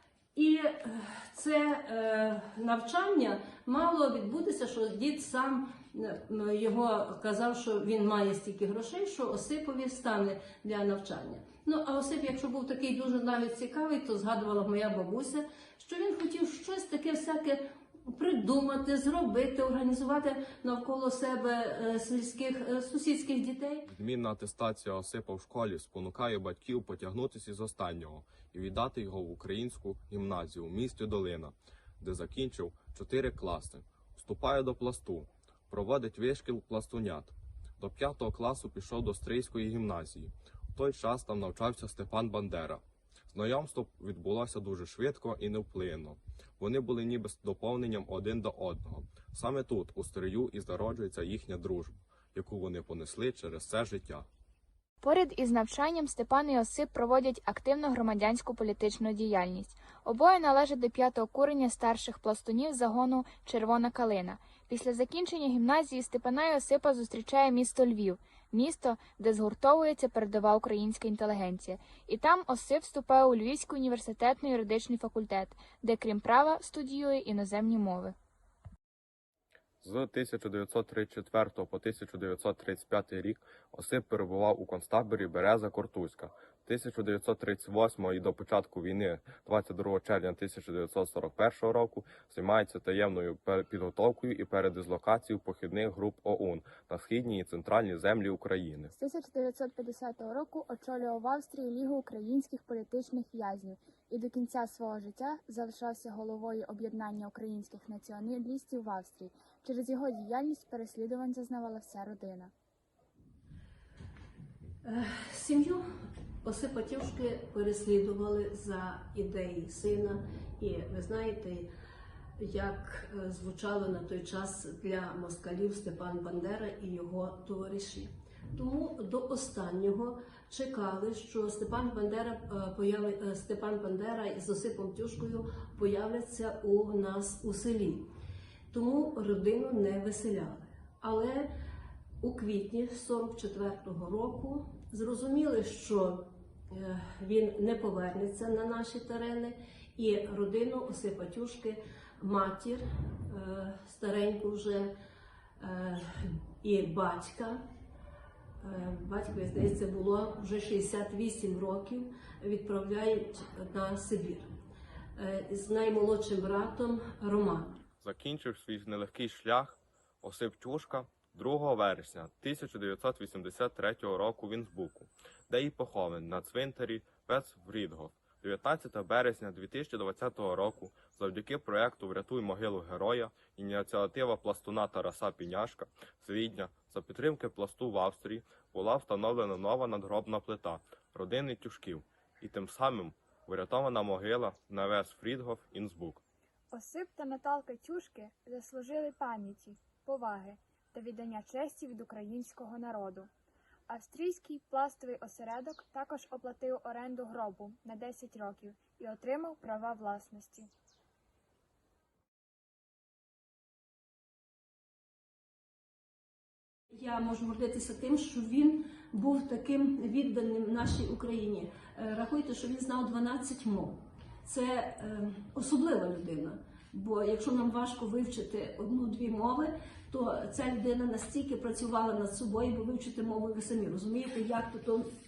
І е, це е, навчання мало відбутися, що дід сам е, його казав, що він має стільки грошей, що Осипові стане для навчання. Ну а Осип, якщо був такий дуже навіть цікавий, то згадувала моя бабуся, що він хотів щось таке всяке придумати, зробити, організувати навколо себе е, сільських е, сусідських дітей. Відмінна атестація Осипа в школі спонукає батьків потягнутися із останнього і віддати його в українську гімназію у місті Долина, де закінчив 4 класи. Вступає до пласту, проводить вишкіл пластунят. До 5 класу пішов до Стрийської гімназії. В той час там навчався Степан Бандера. Знайомство відбулося дуже швидко і невплинно. Вони були ніби з доповненням один до одного. Саме тут, у Стрию, і зароджується їхня дружба, яку вони понесли через все життя. Поряд із навчанням Степан і Осип проводять активну громадянську політичну діяльність. Обоє належать до п'ятого курення старших пластунів загону Червона калина. Після закінчення гімназії Степана і Осипа зустрічає місто Львів, місто, де згуртовується передова українська інтелігенція. І там Осип вступає у Львівський університетний юридичний факультет, де крім права студіює іноземні мови. З 1934 по 1935 рік Осип перебував у концтаборі Береза Кортузька. 1938 і до початку війни, 22 червня 1941 року, займається таємною підготовкою і передислокацією похідних груп ОУН на східній і центральній землі України. З 1950 року очолював в Австрії Лігу українських політичних в'язнів і до кінця свого життя залишався головою об'єднання українських націоналістів в Австрії. Через його діяльність переслідувань зазнавала вся родина. Сім'ю Осипа Тюшки переслідували за ідеї сина, і ви знаєте, як е, звучало на той час для москалів Степан Бандера і його товариші. Тому до останнього чекали, що Степан Бандера е, е, Степан Бандера із Осипом Тюшкою появляться у нас у селі. Тому родину не виселяли. Але у квітні 44-го року зрозуміли, що е, він не повернеться на наші терени, і родину Осипа Тюшки, матір е, стареньку вже е, і батька. Батькові, здається, було вже 68 років, відправляють на Сибір з наймолодшим братом Романом. Закінчив свій нелегкий шлях Осип Тюшка 2 вересня 1983 року в Інсбуку, де і похований на цвинтарі Вецврідгов. 19 березня 2020 року завдяки проекту Врятуй могилу героя ініціатива пластуна Тараса Піняшка з Відня за підтримки пласту в Австрії була встановлена нова надгробна плита родини Тюшків і тим самим врятована могила на Весфрідгов Інсбук. Осип та Наталка Тюшки заслужили пам'яті, поваги та віддання честі від українського народу. Австрійський пластовий осередок також оплатив оренду гробу на 10 років і отримав права власності. Я можу гордитися тим, що він був таким відданим нашій Україні. Е, Рахуйте, що він знав 12 мов. Це е, особлива людина. Бо якщо нам важко вивчити одну-дві мови, то ця людина настільки працювала над собою, бо вивчити мову ви самі розумієте, як то, то